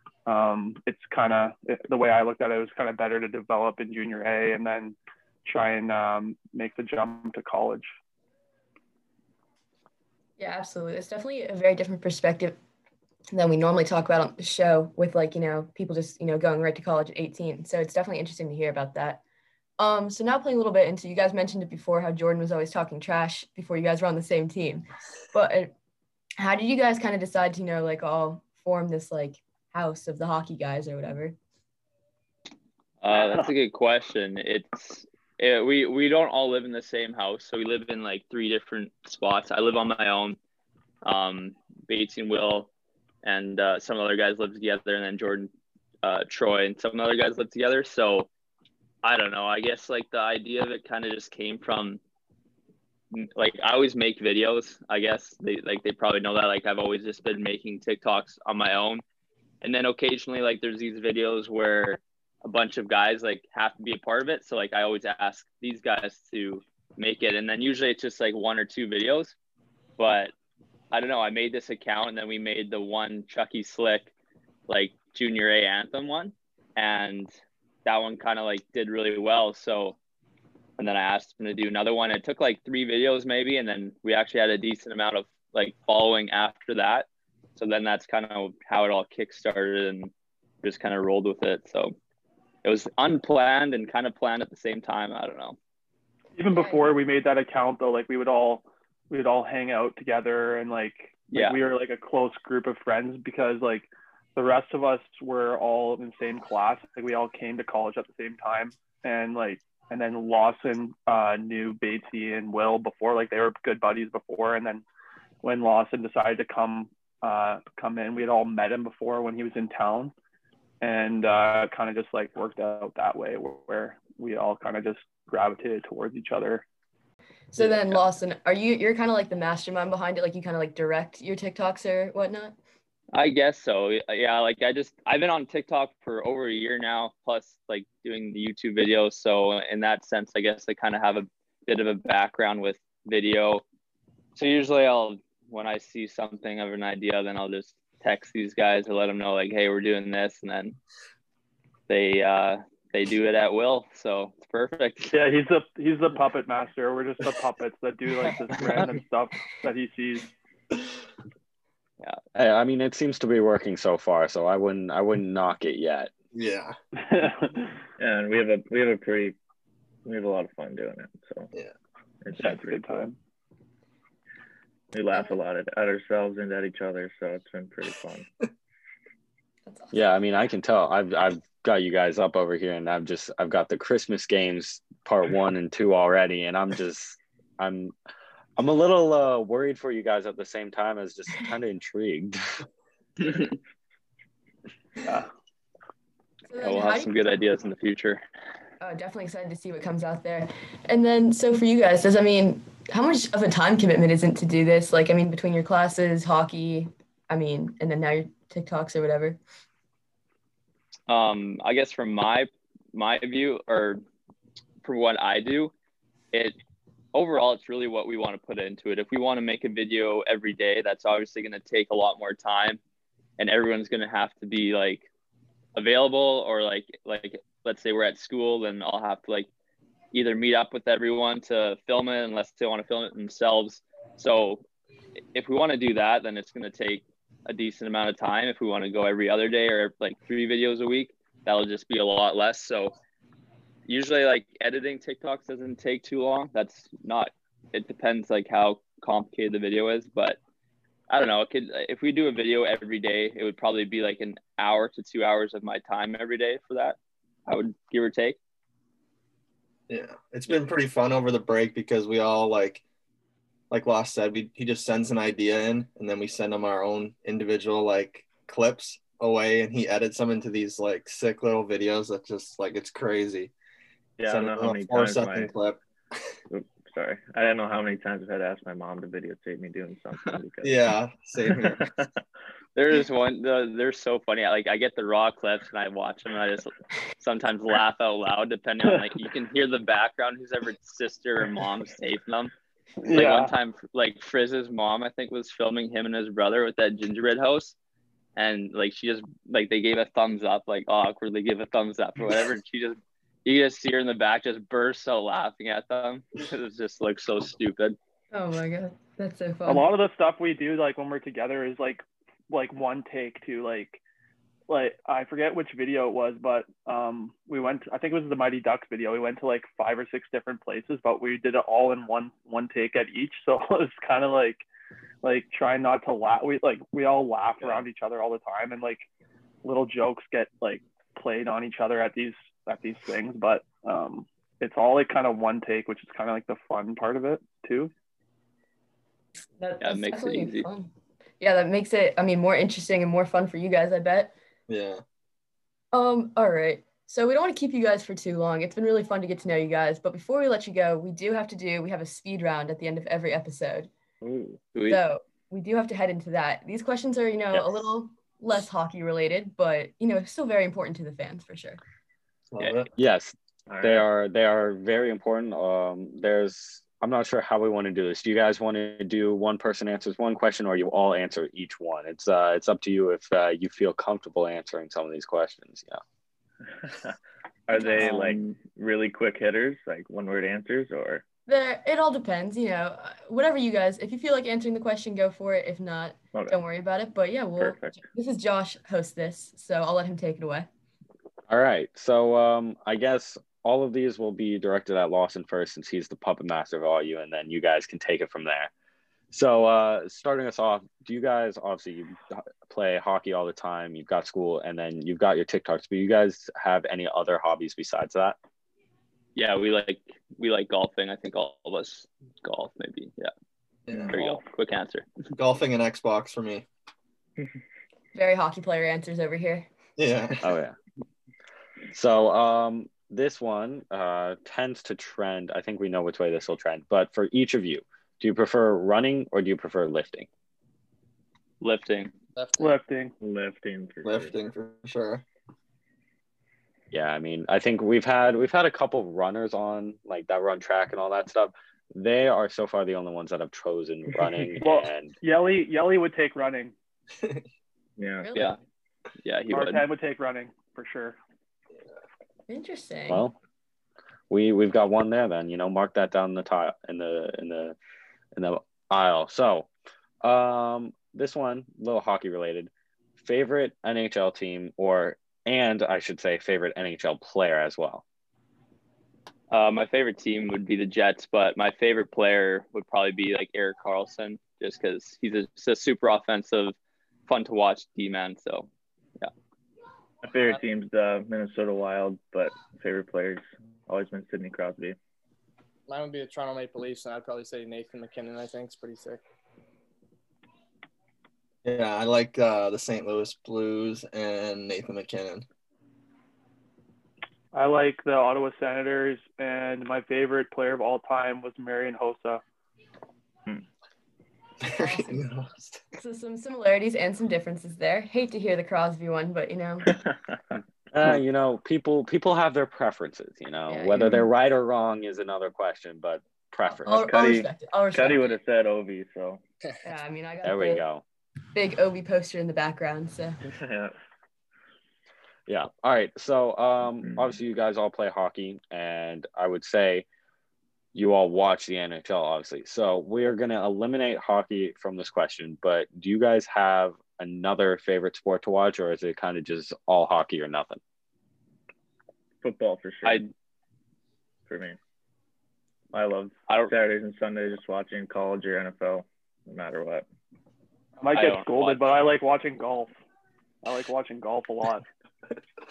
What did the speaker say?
um, it's kind of the way I looked at it, it was kind of better to develop in junior A and then try and um, make the jump to college. Yeah, absolutely. It's definitely a very different perspective than we normally talk about on the show with like, you know, people just, you know, going right to college at 18. So it's definitely interesting to hear about that. Um, so now playing a little bit into, you guys mentioned it before, how Jordan was always talking trash before you guys were on the same team. But uh, how did you guys kind of decide to, you know, like all form this like house of the hockey guys or whatever? Uh, that's a good question. It's it, we we don't all live in the same house, so we live in like three different spots. I live on my own. Um, Bates and Will, and uh, some other guys live together, and then Jordan, uh, Troy, and some other guys live together. So I don't know. I guess like the idea of it kind of just came from like I always make videos. I guess they like they probably know that. Like I've always just been making TikToks on my own, and then occasionally like there's these videos where a bunch of guys like have to be a part of it so like i always ask these guys to make it and then usually it's just like one or two videos but i don't know i made this account and then we made the one chucky slick like junior a anthem one and that one kind of like did really well so and then i asked him to do another one it took like three videos maybe and then we actually had a decent amount of like following after that so then that's kind of how it all kickstarted and just kind of rolled with it. So it was unplanned and kind of planned at the same time. I don't know. Even before we made that account though, like we would all we would all hang out together and like, like yeah. we were like a close group of friends because like the rest of us were all in the same class. Like we all came to college at the same time and like and then Lawson uh, knew Batesy and Will before, like they were good buddies before. And then when Lawson decided to come uh, come in. We had all met him before when he was in town, and uh, kind of just like worked out that way where we all kind of just gravitated towards each other. So then, Lawson, are you you're kind of like the mastermind behind it? Like you kind of like direct your TikToks or whatnot? I guess so. Yeah, like I just I've been on TikTok for over a year now, plus like doing the YouTube videos. So in that sense, I guess I kind of have a bit of a background with video. So usually I'll when I see something of an idea, then I'll just text these guys to let them know like, hey, we're doing this, and then they uh, they do it at will, so it's perfect. Yeah, he's the he's the puppet master. We're just the puppets that do like this random stuff that he sees. Hey, I mean, it seems to be working so far, so I wouldn't I wouldn't knock it yet. Yeah. Yeah, and we have a we have a pretty we have a lot of fun doing it. So Yeah. it's Yeah, been a pretty good cool. time. We laugh a lot at, at ourselves and at each other, so it's been pretty fun. Awesome. Yeah, I mean, I can tell. I've I've got you guys up over here, and I've just I've got the Christmas games part one and two already, and I'm just I'm I'm a little uh, worried for you guys at the same time as just kind of intrigued. Yeah. So we'll have some good ideas in the future. Oh, definitely excited to see what comes out there. And then, so for you guys, does I mean, how much of a time commitment is it to do this? Like, I mean, between your classes, hockey, I mean, and then now your TikToks or whatever. Um i guess from my my view or for what i do it overall it's really what we want to put into it. If we want to make a video every day that's obviously going to take a lot more time and everyone's going to have to be like available or like like let's say we're at school then i'll have to like either meet up with everyone to film it unless they want to film it themselves. So if we want to do that then it's going to take a decent amount of time. If we want to go every other day or like three videos a week, that'll just be a lot less. So usually like editing TikToks doesn't take too long. That's not it depends like how complicated the video is, but I don't know. It could if we do a video every day, it would probably be like an hour to two hours of my time every day for that. I would give or take. Yeah, it's been pretty fun over the break because we all like, like Loss said, we he just sends an idea in, and then we send him our own individual like clips away, and he edits them into these like sick little videos that just like it's crazy. Yeah, I don't know how many four times second my clip. Oops, sorry. I don't know how many times I've had to ask my mom to videotape me doing something because Yeah, same here. There's one. The, they're so funny. I, like I get the raw clips and I watch them and I just sometimes laugh out loud. Depending on like you can hear the background. Who's ever sister or mom's taping them. Like yeah. one time, like Frizz's mom, I think, was filming him and his brother with that gingerbread house, and like she just like they gave a thumbs up, like awkwardly give a thumbs up or whatever, and she just you just see her in the back just burst out laughing at them because it just looks so stupid. Oh my god, that's so fun. a lot of the stuff we do like when we're together is like like one take to like like I forget which video it was, but um we went I think it was the Mighty Ducks video. We went to like five or six different places, but we did it all in one one take at each. So it was kind of like like trying not to laugh. We like we all laugh around each other all the time, and like little jokes get like played on each other at these at these things. But um it's all like kind of one take, which is kind of like the fun part of it too. That, Yeah, makes it easy. fun. Yeah, that makes it. I mean, more interesting and more fun for you guys. I bet. Yeah. Um. All right. So we don't want to keep you guys for too long. It's been really fun to get to know you guys. But before we let you go, we do have to do. We have a speed round at the end of every episode. Ooh. We- So we do have to head into that. These questions are, you know, Yes. a little less hockey related, but you know, still very important to the fans for sure. Yeah. Yes, All they right. are they are very important. Um, there's I'm not sure how we want to do this. Do you guys want to do one person answers one question, or you all answer each one? It's uh it's up to you if uh, you feel comfortable answering some of these questions. Yeah. Are they like Um, really quick hitters, like one word answers, or There, it all depends. You know, uh, whatever you guys. If you feel like answering the question, go for it. If not, okay. don't worry about it. But yeah, we'll. Perfect. This is Josh host this, so I'll let him take it away. All right. So um, I guess all of these will be directed at Lawson first, since he's the puppet master of all you, and then you guys can take it from there. So uh, starting us off, do you guys obviously you play hockey all the time? You've got school, and then you've got your TikToks. But you guys have any other hobbies besides that? yeah, we like we like golfing. I think all of us golf maybe. Yeah, Yeah. there you go. Quick answer. Golfing and Xbox for me. Very hockey player answers over here. Yeah. Oh yeah. So um, this one uh, tends to trend. I think we know which way this will trend. But for each of you, do you prefer running or do you prefer lifting? Lifting. Left. Lifting. lifting? For sure. Lifting for sure. Yeah, I mean, I think we've had we've had a couple runners on like that run track and all that stuff. They are so far the only ones that have chosen running Well, and Yelly Yelly would take running. Yeah. Really? Yeah, yeah, he would. Would take running for sure. Interesting. Well, we we've got one there then. You know, mark that down in the tile in the in the in the aisle. So, um, this one a little hockey related. Favorite NHL team, or and I should say favorite NHL player as well. Uh, my favorite team would be the Jets, but my favorite player would probably be like Erik Karlsson, just because he's a, a super offensive, fun to watch D man. So, yeah. My favorite team's the Minnesota Wild, but favorite players always been Sidney Crosby. Mine would be the Toronto Maple Leafs, and I'd probably say Nathan MacKinnon. I think is pretty sick. Yeah, I like uh, the St. Louis Blues and Nathan MacKinnon. I like the Ottawa Senators, and my favorite player of all time was Marian Hossa. So some similarities and some differences there. Hate to hear the Crosby one, but you know. Uh, you know, people people have their preferences. You know, Yeah, whether yeah. they're right or wrong is another question, but preference. I'll, I'll Cuddy- respect it. I'll respect Cuddy would have said Ovi, so Yeah, I mean, I got there we the go. big Ovi poster in the background, so yeah. Yeah. All right. So, um, Mhm. obviously, you guys all play hockey, and I would say you all watch the NHL, obviously. So, we are going to eliminate hockey from this question. But do you guys have another favorite sport to watch, or is it kind of just all hockey or nothing? football for sure I for me. I love I don't Saturdays and Sundays just watching college or NFL, no matter what. I might get don't scolded, watch- but I like watching golf. I like watching golf a lot.